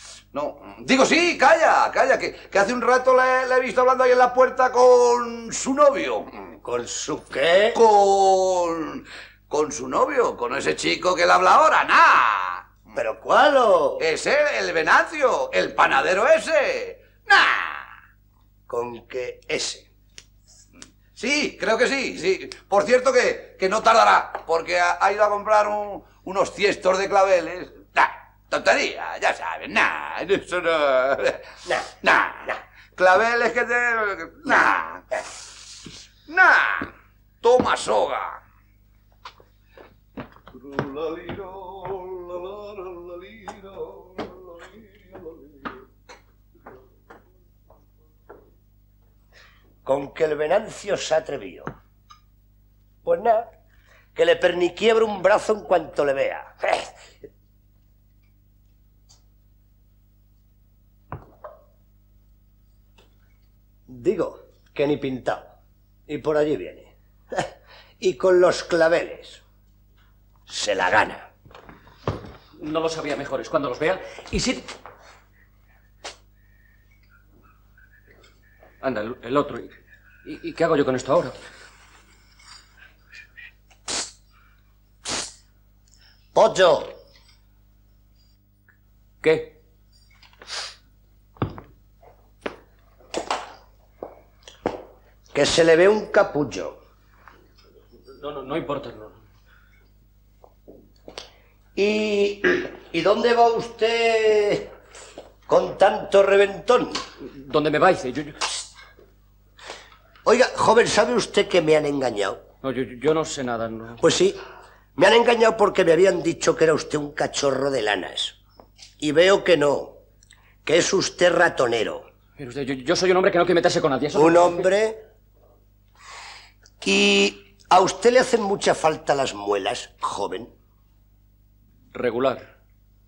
No. Digo, sí, calla, calla, que, que hace un rato la, he- la he visto hablando ahí en la puerta con su novio. ¿Con su qué? Con. con su novio, con ese chico que le habla ahora, nah. ¿Pero cuál o? Es él, el Venancio, el panadero ese. Nah. Con que ese. Sí, creo que sí, sí. Por cierto que, que no tardará, porque ha, ha ido a comprar un- unos ciestos de claveles. Nah, tontería, ya sabes, nah, eso no... Nah, Nah, nah. Claveles que te... Nah. Nah. Toma soga. Con que el Venancio se atrevió. Pues nada, que le perniquiebro un brazo en cuanto le vea. Digo que ni pintado. Y por allí viene. Y con los claveles. Se la gana. No lo sabía mejores cuando los vea. Y si... Anda, el otro. ¿Y, qué hago yo con esto ahora? Pollo. ¿Qué? Que se le ve un capullo. No, no, no importa. No. ¿Y, ¿Y dónde va usted con tanto reventón? ¿Dónde me vais? Yo, yo- Oiga, joven, ¿sabe usted que me han engañado? No, yo, yo no sé nada, no. Pues sí, me han engañado porque me habían dicho que era usted un cachorro de lanas. Y veo que no, que es usted ratonero. Usted, yo, yo soy un hombre que no quiere meterse con nadie. eso- Un hombre... ¿Y a usted le hacen mucha falta las muelas, joven? Regular.